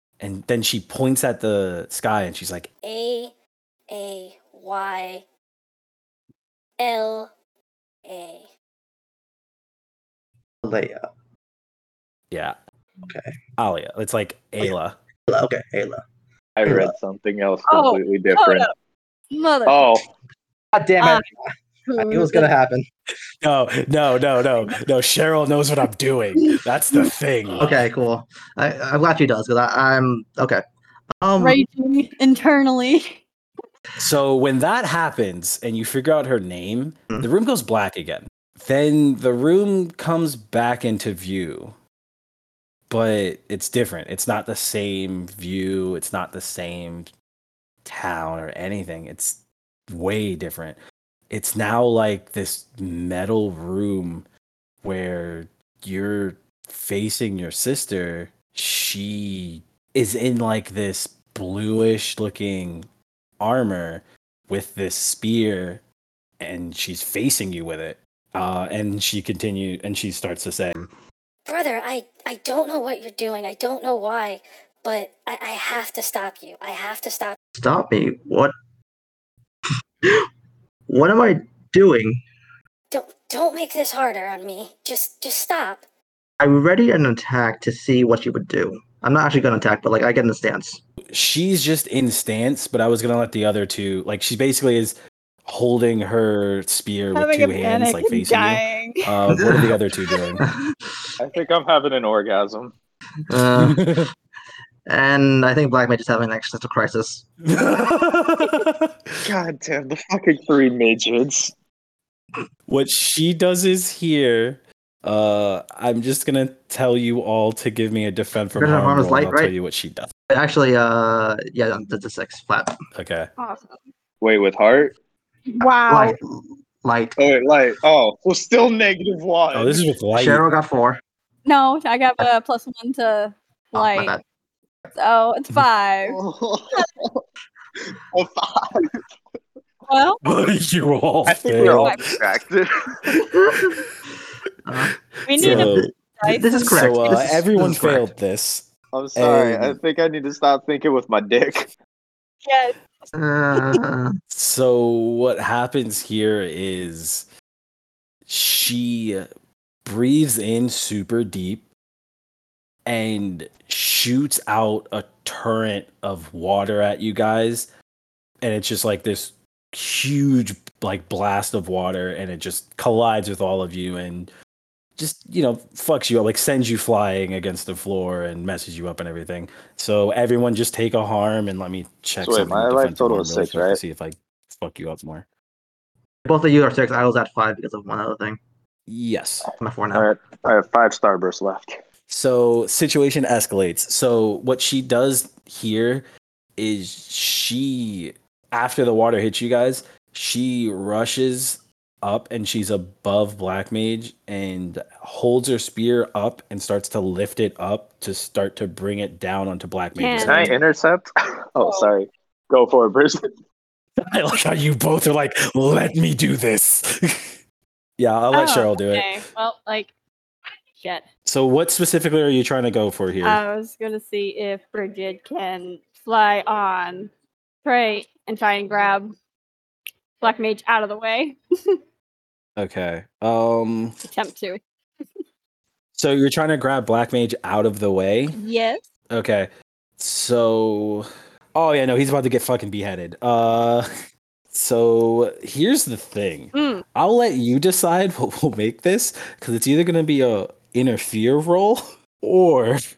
and then she points at the sky and she's like, A A Y L A. Leia. Yeah. Okay. Alia. It's like Ayla. Okay, Ayla. I read something else Oh, completely different. Mother. Oh, God damn it. it was gonna happen. No, no, no, no. No, Cheryl knows what I'm doing. That's the thing. Okay, cool. I, I'm glad she does, because I'm. Okay. Um, Raging internally. So when that happens and you figure out her name, Mhm. the room goes black again. Then the room comes back into view. But it's different. It's not the same view, it's not the same town or anything. It's way different. It's now like this metal room where you're facing your sister. She is in like this bluish looking armor with this spear and she's facing you with it uh, and she continue and she starts to say Brother, I, I don't know what you're doing. I don't know why, but I, I have to stop you. I have to stop. stop me. What? what am I doing? Don't don't make this harder on me. Just just stop. I ready an attack to see what she would do. I'm not actually gonna attack, but like I get in the stance. she's just in stance but i was gonna let the other two like she basically is holding her spear with Having a two hands panic like and facing you dying. uh, what are the other two doing I think I'm having an orgasm. Uh, and I think Black Mage is having an existential crisis. God damn, the fucking three midgets. what she does is here uh, i'm just gonna tell you all to give me a defend from Defend from harm harm's roll, and light, i'll right? tell you what she does But actually, uh, yeah, that's a six flat. okay Awesome. Wait, with heart? Wow. Light, light. Oh, wait, light. Oh, well, still negative one. oh this is with light Cheryl got four. No, I got a plus one to Oh, my like. bad. so it's five. Oh, fuck. Well, you all I think we're all failed. distracted. Uh, we need So- a th- dice. this is correct. So uh, This is- this everyone is correct. failed this. I'm sorry. I Um, think I need to stop thinking with my dick. Yes. Uh, So what happens here is she breathes in super deep and shoots out a torrent of water at you guys and it's just like this huge like blast of water and it just collides with all of you and just you know fucks you up like sends you flying against the floor and messes you up and everything so everyone just take a harm and let me check So wait, something my with life defensive total harm is really six, quick to right? see if i fuck you up more both of you are six. I was at five because of one other thing. yes I'm at four now. All right, I have five starbursts left. So situation escalates. So what she does here is she after the water hits you guys, she rushes up and she's above Black Mage and holds her spear up and starts to lift it up to start to bring it down onto Black Mage's Can I head. intercept? Oh, sorry. Go for it, Brisbane. I like how you both are like, let me do this. yeah, I'll let Oh, Cheryl do it. Okay. Well, like, shit. So what specifically are you trying to go for here? I was gonna see if Bridget can fly on Prey and try and grab Black Mage out of the way. okay. Um Attempt to. so you're trying to grab Black Mage out of the way. Yes. Okay. So Oh yeah, no, he's about to get fucking beheaded. Uh so here's the thing. Mm. I'll let you decide what will make this cuz it's either going to be a interfere roll or